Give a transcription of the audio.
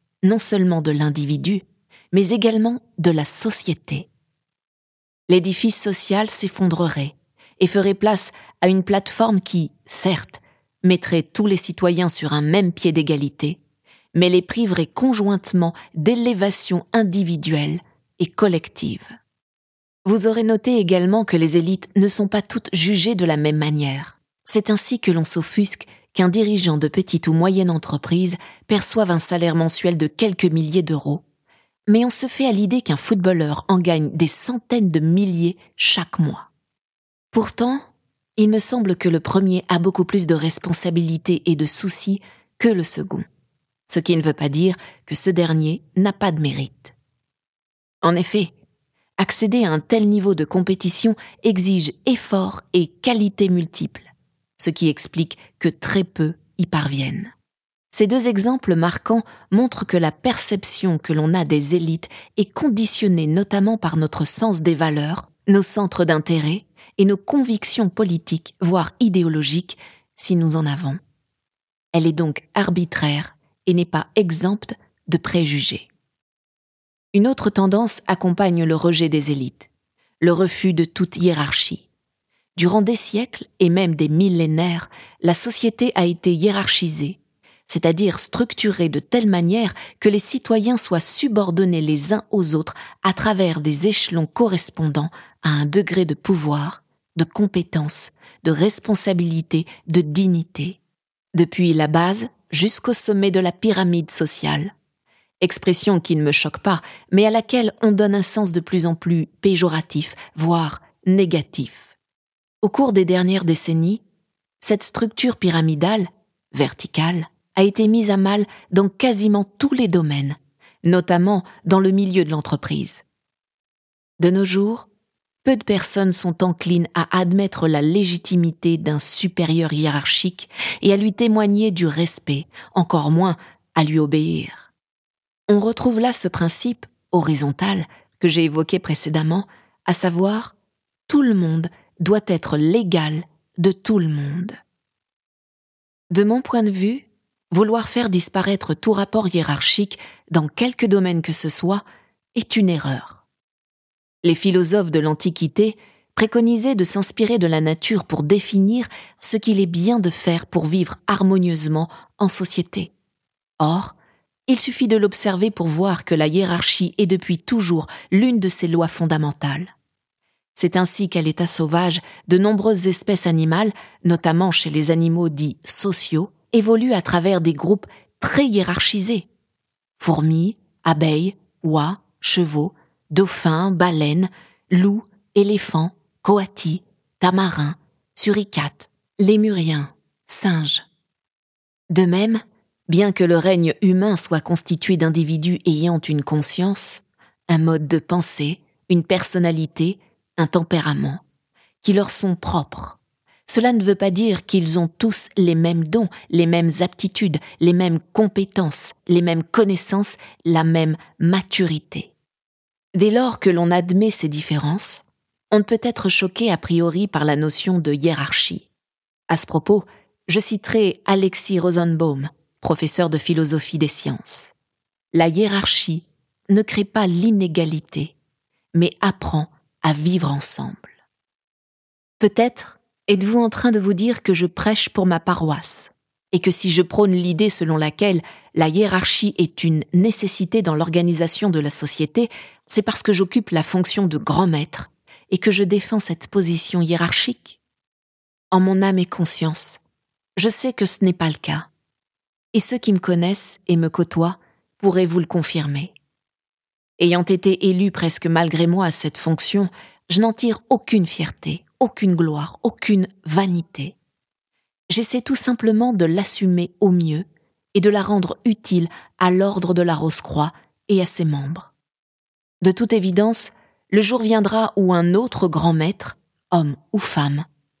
non seulement de l'individu, mais également de la société. L'édifice social s'effondrerait, et ferait place à une plateforme qui, certes, mettrait tous les citoyens sur un même pied d'égalité, mais les priverait conjointement d'élévation individuelle et collective. Vous aurez noté également que les élites ne sont pas toutes jugées de la même manière. C'est ainsi que l'on s'offusque qu'un dirigeant de petite ou moyenne entreprise perçoive un salaire mensuel de quelques milliers d'euros. Mais on se fait à l'idée qu'un footballeur en gagne des centaines de milliers chaque mois. Pourtant, il me semble que le premier a beaucoup plus de responsabilités et de soucis que le second, ce qui ne veut pas dire que ce dernier n'a pas de mérite. En effet, accéder à un tel niveau de compétition exige efforts et qualités multiples, ce qui explique que très peu y parviennent. Ces deux exemples marquants montrent que la perception que l'on a des élites est conditionnée notamment par notre sens des valeurs, nos centres d'intérêt et nos convictions politiques, voire idéologiques, si nous en avons. Elle est donc arbitraire et n'est pas exempte de préjugés. Une autre tendance accompagne le rejet des élites, le refus de toute hiérarchie. Durant des siècles et même des millénaires, la société a été hiérarchisée, c'est-à-dire structurée de telle manière que les citoyens soient subordonnés les uns aux autres à travers des échelons correspondant à un degré de pouvoir de compétence, de responsabilité, de dignité, depuis la base jusqu'au sommet de la pyramide sociale. Expression qui ne me choque pas, mais à laquelle on donne un sens de plus en plus péjoratif, voire négatif. Au cours des dernières décennies, cette structure pyramidale, verticale, a été mise à mal dans quasiment tous les domaines, notamment dans le milieu de l'entreprise. De nos jours, peu de personnes sont enclines à admettre la légitimité d'un supérieur hiérarchique et à lui témoigner du respect, encore moins à lui obéir. On retrouve là ce principe horizontal que j'ai évoqué précédemment, à savoir tout le monde doit être l'égal de tout le monde. De mon point de vue, vouloir faire disparaître tout rapport hiérarchique dans quelque domaine que ce soit est une erreur. Les philosophes de l'Antiquité préconisaient de s'inspirer de la nature pour définir ce qu'il est bien de faire pour vivre harmonieusement en société. Or, il suffit de l'observer pour voir que la hiérarchie est depuis toujours l'une de ses lois fondamentales. C'est ainsi qu'à l'état sauvage, de nombreuses espèces animales, notamment chez les animaux dits sociaux, évoluent à travers des groupes très hiérarchisés. Fourmis, abeilles, oies, chevaux, dauphins, baleines, loups, éléphants, coatis, tamarins, suricates, lémuriens, singes. De même, bien que le règne humain soit constitué d'individus ayant une conscience, un mode de pensée, une personnalité, un tempérament, qui leur sont propres, cela ne veut pas dire qu'ils ont tous les mêmes dons, les mêmes aptitudes, les mêmes compétences, les mêmes connaissances, la même maturité. Dès lors que l'on admet ces différences, on ne peut être choqué a priori par la notion de hiérarchie. À ce propos, je citerai Alexis Rosenbaum, professeur de philosophie des sciences. La hiérarchie ne crée pas l'inégalité, mais apprend à vivre ensemble. Peut-être Êtes-vous en train de vous dire que je prêche pour ma paroisse et que si je prône l'idée selon laquelle la hiérarchie est une nécessité dans l'organisation de la société, c'est parce que j'occupe la fonction de grand maître et que je défends cette position hiérarchique En mon âme et conscience, je sais que ce n'est pas le cas. Et ceux qui me connaissent et me côtoient pourraient vous le confirmer. Ayant été élu presque malgré moi à cette fonction, je n'en tire aucune fierté, aucune gloire, aucune vanité. J'essaie tout simplement de l'assumer au mieux et de la rendre utile à l'ordre de la Rose-Croix et à ses membres. De toute évidence, le jour viendra où un autre grand maître, homme ou femme,